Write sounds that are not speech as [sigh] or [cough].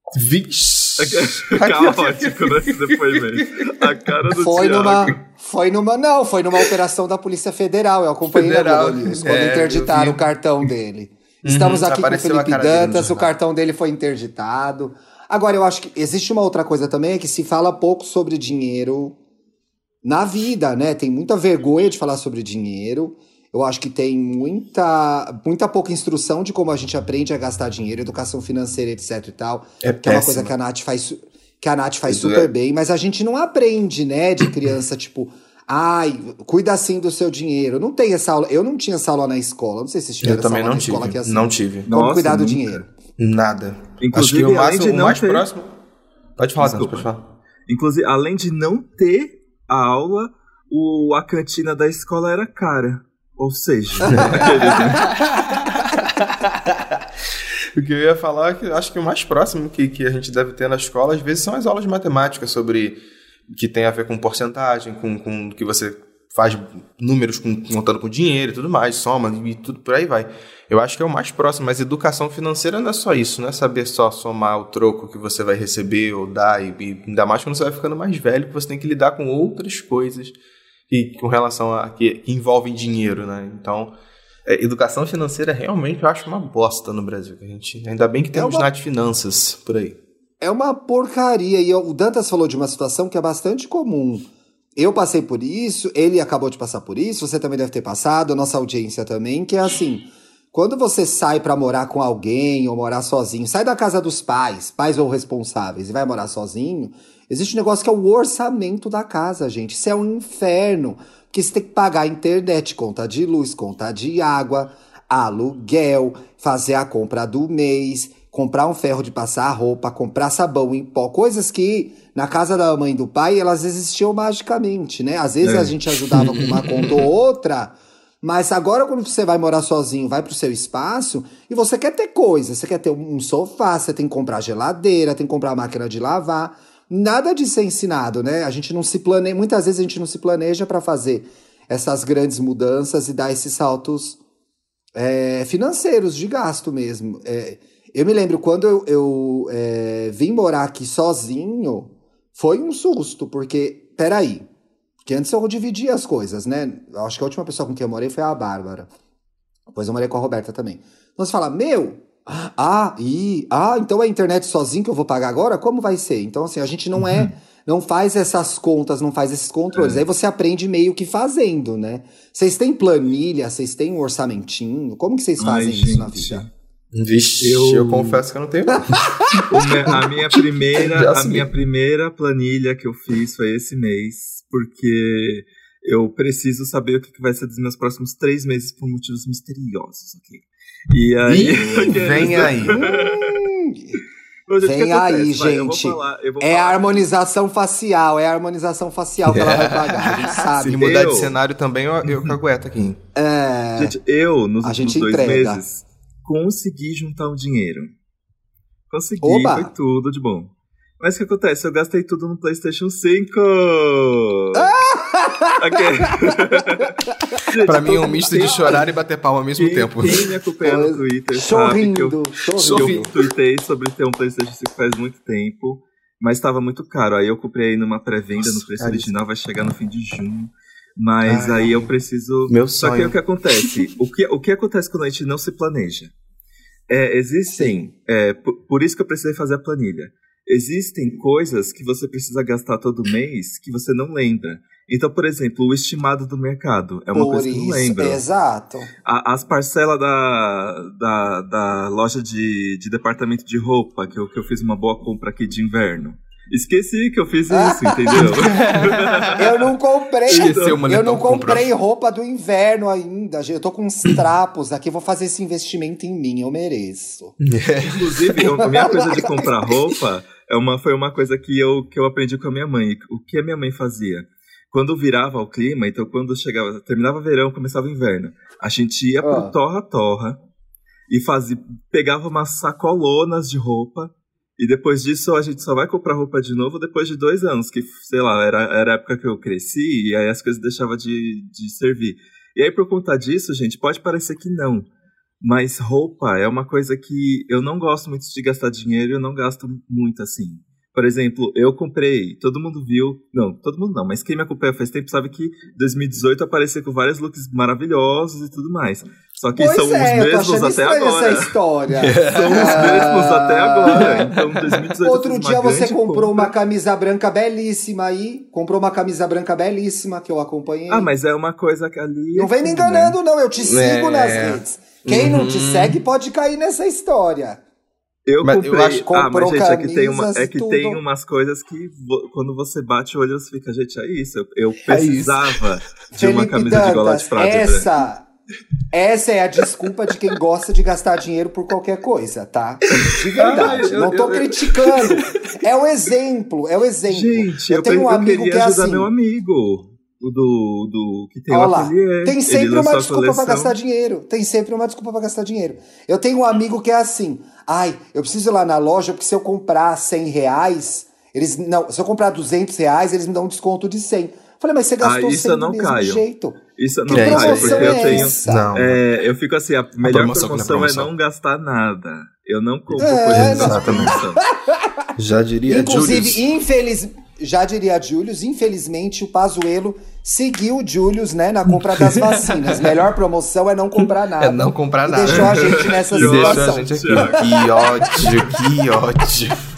Vixe. [laughs] Caótico nesse depoimento. A cara do Foi Thiago. numa, foi numa. Não, foi numa operação da Polícia Federal. Eu acompanhei Federal, na News, quando é, interditaram o cartão dele. Uhum, Estamos aqui com o Felipe Dantas, o cartão dele foi interditado. Agora, eu acho que existe uma outra coisa também, é que se fala pouco sobre dinheiro na vida, né? Tem muita vergonha de falar sobre dinheiro. Eu acho que tem muita, muita pouca instrução de como a gente aprende a gastar dinheiro, educação financeira, etc e tal. É Que é uma coisa que a Nath faz, que a Nath faz Isso super é. bem, mas a gente não aprende, né, de criança, [laughs] tipo, ai, cuida assim do seu dinheiro. Não tem essa aula. Eu não tinha essa aula na escola. Não sei se vocês tiveram Eu também essa aula não na escola tive. que é assim. Não tive. Como Nossa, cuidar do nunca. dinheiro. Nada. Inclusive, Acho que o, além máximo, não mais ter- próximo. Pode falar, Desculpa. pode falar. Inclusive, além de não ter a aula, o, a cantina da escola era cara. Ou seja, [laughs] o que eu ia falar é que acho que o mais próximo que, que a gente deve ter na escola, às vezes, são as aulas de matemática sobre que tem a ver com porcentagem, com, com que você faz números com, contando com dinheiro e tudo mais, soma e tudo por aí vai. Eu acho que é o mais próximo, mas educação financeira não é só isso, não é saber só somar o troco que você vai receber ou dar, e, e ainda mais quando você vai ficando mais velho, que você tem que lidar com outras coisas que, com relação a que, que envolvem dinheiro, né? Então, é, educação financeira realmente eu acho uma bosta no Brasil. A gente, ainda bem que temos é uma... Finanças por aí. É uma porcaria. E o Dantas falou de uma situação que é bastante comum. Eu passei por isso, ele acabou de passar por isso, você também deve ter passado, a nossa audiência também, que é assim. Quando você sai para morar com alguém ou morar sozinho, sai da casa dos pais, pais ou responsáveis, e vai morar sozinho, existe um negócio que é o orçamento da casa, gente. Isso é um inferno. Porque você tem que pagar internet, conta de luz, conta de água, aluguel, fazer a compra do mês, comprar um ferro de passar roupa, comprar sabão em pó, coisas que na casa da mãe e do pai elas existiam magicamente, né? Às vezes é. a gente ajudava com uma conta ou outra. Mas agora, quando você vai morar sozinho, vai pro seu espaço e você quer ter coisa, você quer ter um sofá, você tem que comprar geladeira, tem que comprar máquina de lavar. Nada disso é ensinado, né? A gente não se planeja, muitas vezes a gente não se planeja para fazer essas grandes mudanças e dar esses saltos é, financeiros de gasto mesmo. É, eu me lembro quando eu, eu é, vim morar aqui sozinho, foi um susto, porque, peraí, que antes eu dividia as coisas, né? Eu acho que a última pessoa com quem eu morei foi a Bárbara. Depois eu morei com a Roberta também. Então você fala, meu, ah, e, ah, então é a internet sozinho que eu vou pagar agora? Como vai ser? Então, assim, a gente não é, uhum. não faz essas contas, não faz esses controles. É. Aí você aprende meio que fazendo, né? Vocês têm planilha, vocês têm um orçamentinho? Como que vocês fazem Ai, isso gente. na vida? Vixe, eu... eu confesso que eu não tenho. [laughs] a minha primeira, a minha primeira planilha que eu fiz foi esse mês porque eu preciso saber o que vai ser dos meus próximos três meses por motivos misteriosos, ok? E aí. [laughs] vem aí. [laughs] Vem aí, gente. Falar, é a harmonização facial, é a harmonização facial que ela vai pagar, a gente sabe. Se mudar eu... de cenário também, eu, eu cagueto aqui. É... Gente, eu, nos últimos dois entrega. meses, consegui juntar um dinheiro. Consegui, Oba. foi tudo de bom. Mas o que acontece? Eu gastei tudo no PlayStation 5! [laughs] Gente, pra mim é um misto de chorar e bater palma ao mesmo quem, tempo. Quem me acompanha no Twitter sabe que eu, eu tuitei sobre ter um PlayStation 5 faz muito tempo, mas estava muito caro. Aí eu comprei numa pré-venda no preço original, vai chegar no fim de junho. Mas Ai, aí eu preciso. Meu Só que o que acontece? o, que, o que acontece quando a gente não se planeja? É, existem. É, por, isso que eu precisei fazer a planilha existem coisas que você precisa gastar todo mês que você não lembra. Então, por exemplo, o estimado do mercado é uma por coisa que eu não lembro. Exato. A, as parcelas da, da, da loja de, de departamento de roupa, que eu, que eu fiz uma boa compra aqui de inverno. Esqueci que eu fiz isso, entendeu? [laughs] eu não comprei. Esqueceu, eu não comprei roupa do inverno ainda. Eu tô com uns [laughs] trapos aqui, vou fazer esse investimento em mim, eu mereço. Inclusive, a minha [laughs] coisa de comprar roupa é uma, foi uma coisa que eu, que eu aprendi com a minha mãe. O que a minha mãe fazia? Quando virava o clima, então quando chegava, terminava verão, começava o inverno, a gente ia pro torra-torra e fazia, pegava umas sacolonas de roupa e depois disso a gente só vai comprar roupa de novo depois de dois anos, que, sei lá, era, era a época que eu cresci e aí as coisas deixavam de, de servir. E aí, por conta disso, gente, pode parecer que não. Mas roupa é uma coisa que eu não gosto muito de gastar dinheiro, eu não gasto muito assim. Por exemplo, eu comprei, todo mundo viu, não, todo mundo não, mas quem me acompanha faz tempo sabe que 2018 apareceu com vários looks maravilhosos e tudo mais. Só que pois são é, os mesmos até agora. Essa história. [laughs] são os mesmos até agora. Então, 2018 Outro dia você comprou compra. uma camisa branca belíssima aí, comprou uma camisa branca belíssima que eu acompanhei. Ah, mas é uma coisa que ali. Não vem me enganando, né? não, eu te sigo é. nas redes. Quem uhum. não te uhum. segue pode cair nessa história. Eu mas comprei. Eu acho... Ah, mas gente, é que, tem, uma, é que tem umas coisas que quando você bate o olho, você fica, gente, é isso. Eu, eu precisava é [laughs] de uma camisa Dantas, de gola de prata. Essa, essa é a desculpa de quem gosta de gastar dinheiro por qualquer coisa, tá? De verdade. eu, não tô eu, criticando. É o exemplo, é o exemplo. Gente, eu, tenho um amigo que é assim. meu amigo. o do, do que tem Olha o ateliê. tem sempre uma desculpa pra coleção. gastar dinheiro. Tem sempre uma desculpa pra gastar dinheiro. Eu tenho um amigo que é assim. Ai, eu preciso ir lá na loja porque se eu comprar 100 reais, eles não. Se eu comprar 200 reais, eles me dão um desconto de 100. Falei, mas você gastou Ah, isso 100 eu do não mesmo caio. jeito. Isso não É, aí, porque promoção eu é tenho. Não. É, eu fico assim, a melhor promoção que não é promoção é promoção. não gastar nada. Eu não compro É, coisas não. promoção. Já diria Inclusive, Julius. infeliz... já diria a Julius, infelizmente o Pazuello seguiu o Julius, né, na compra das [laughs] vacinas. Melhor promoção é não comprar nada. É não comprar E nada. deixou a gente [laughs] nessa E deixou a situação. gente aqui. Que ódio, que ódio.